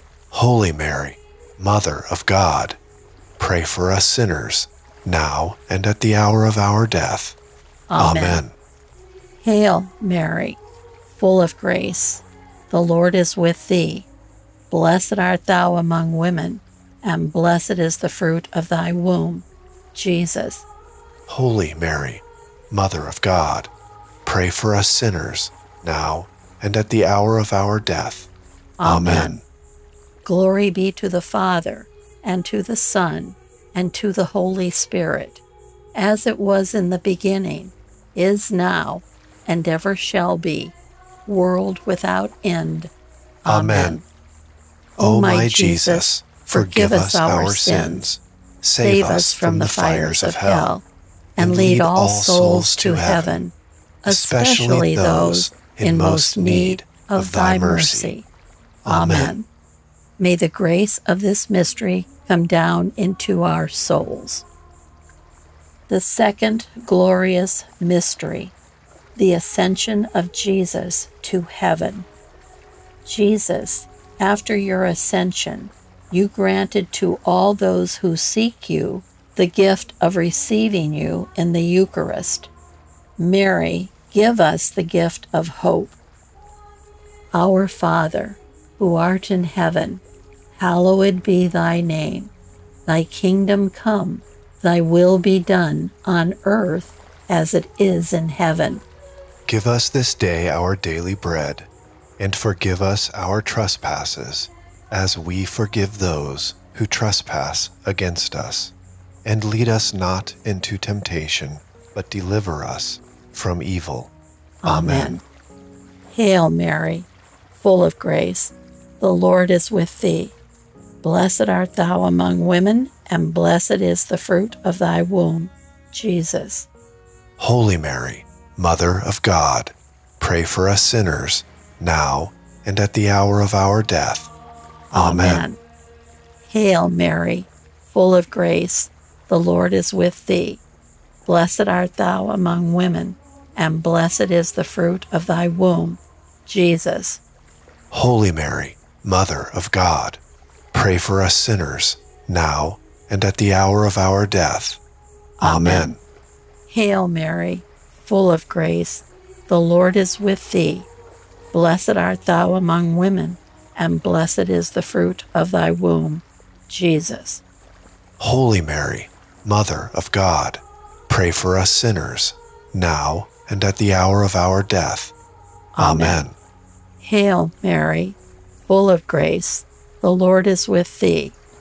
Holy Mary, Mother of God, pray for us sinners, now and at the hour of our death. Amen. Amen. Hail, Mary, full of grace, the Lord is with thee. Blessed art thou among women, and blessed is the fruit of thy womb, Jesus. Holy Mary, Mother of God, pray for us sinners, now and at the hour of our death. Amen. Amen. Glory be to the Father, and to the Son, and to the Holy Spirit, as it was in the beginning, is now, and ever shall be, world without end. Amen. O my Jesus, forgive us our sins, save us from the fires of hell, and lead all souls to heaven, especially those in most need of thy mercy. Amen. May the grace of this mystery come down into our souls. The second glorious mystery, the ascension of Jesus to heaven. Jesus, after your ascension, you granted to all those who seek you the gift of receiving you in the Eucharist. Mary, give us the gift of hope. Our Father, who art in heaven, hallowed be thy name. Thy kingdom come, thy will be done on earth as it is in heaven. Give us this day our daily bread, and forgive us our trespasses, as we forgive those who trespass against us. And lead us not into temptation, but deliver us from evil. Amen. Amen. Hail Mary, full of grace, the Lord is with thee. Blessed art thou among women, and blessed is the fruit of thy womb, Jesus. Holy Mary, Mother of God, pray for us sinners, now and at the hour of our death. Amen. Amen. Hail Mary, full of grace, the Lord is with thee. Blessed art thou among women, and blessed is the fruit of thy womb, Jesus. Holy Mary, Mother of God, Pray for us sinners, now and at the hour of our death. Amen. Amen. Hail Mary, full of grace, the Lord is with thee. Blessed art thou among women, and blessed is the fruit of thy womb, Jesus. Holy Mary, Mother of God, pray for us sinners, now and at the hour of our death. Amen. Amen. Hail Mary, full of grace, the Lord is with thee.